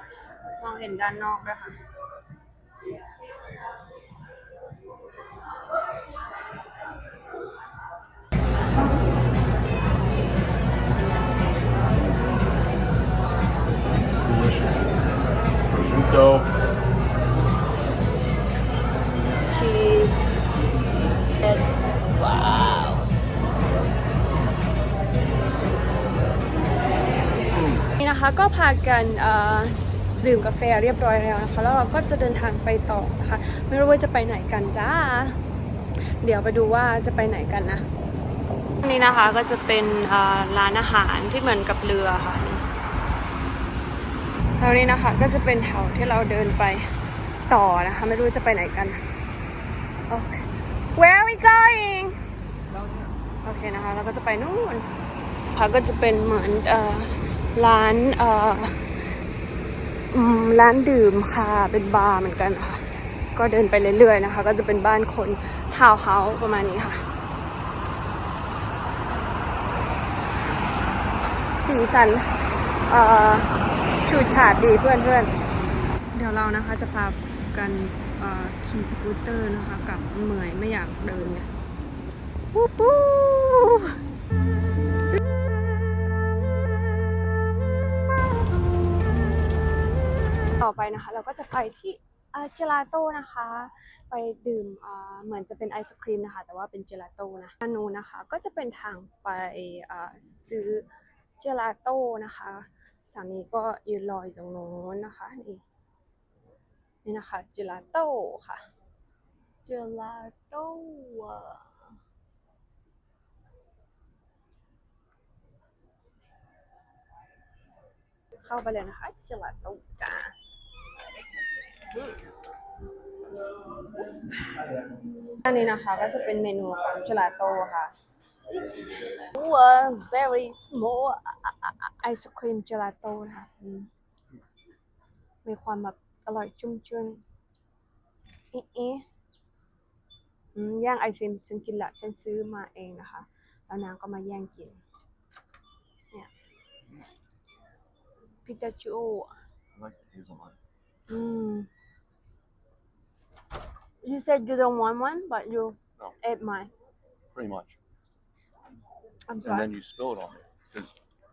มองเห็นด้านนอกด้วยค่ะ Prosciutto. cheese ว้าวนี่นะคะก็พากันเอ่อดื่มกาแฟเรียบร้อยแล้วนะคะ แล้วเราก็จะเดินทางไปต่อนะคะ ไม่รู้ว่าจะไปไหนกันจ้า เดี๋ยวไปดูว่าจะไปไหนกันนะ นี่นะคะก็จะเป็นเอ่อร้านอาหารที่เหมือนกับเรือค่ะนี่ แล้วนี่นะคะก็จะเป็นแถวที่เราเดินไปต่อนะคะ ไม่รู้จะไปไหนกัน โอเค Where are we going โอเคนะคะ เราก็จะไปนู่นค่ะก็จะเป็นเหมือนเอ่อร้านเอ่อืมร้านดื่มค่ะ เป็นบาร์เหมือนกันค่ะ ก็เดินไปเรื่อยๆนะคะ ก็จะเป็นบ้านคนทาวน์เฮาส์ประมาณนี้ค่ะ สีสันเอ่อ ฉูดฉาดดีเพื่อนๆเดี๋ยวเรานะคะจะพากันเอ่อขี่สกูตเตอร์นะคะกลับเหมื่อยไม่อยากเดินไงวู้ปู้ต่อไปนะคะ เราก็จะไปที่อาเจลาโต้นะคะ ไปดื่มอ่าเหมือนจะเป็นไอศครีมนะคะ แต่ว่าเป็นเจลาโต้นะด้านนู้นนะคะ ก็จะเป็นทางไปอ่าซื้อเจลาโต้นะคะ สามีก็ยืนรออยู่ตรงโน้นนะคะนี่นี่นะคะเจลาโต้ค่ะเจลาโต้เข้าไปเลยนะคะเจลาโต้จ้าอืมอันนี้นะคะก็จะเป็นเมนูของเจลาโต้ค่ะ It's one very small ice cream gelato นะมีความแบบอร่อยชุ่มชื่นอีอีย่างไอซิมฉันกินละฉันซื้อมาเองนะคะ mm, mm. You said you don't want one, but you no. ate mine. Pretty much. I'm sorry. And then you spill it on me because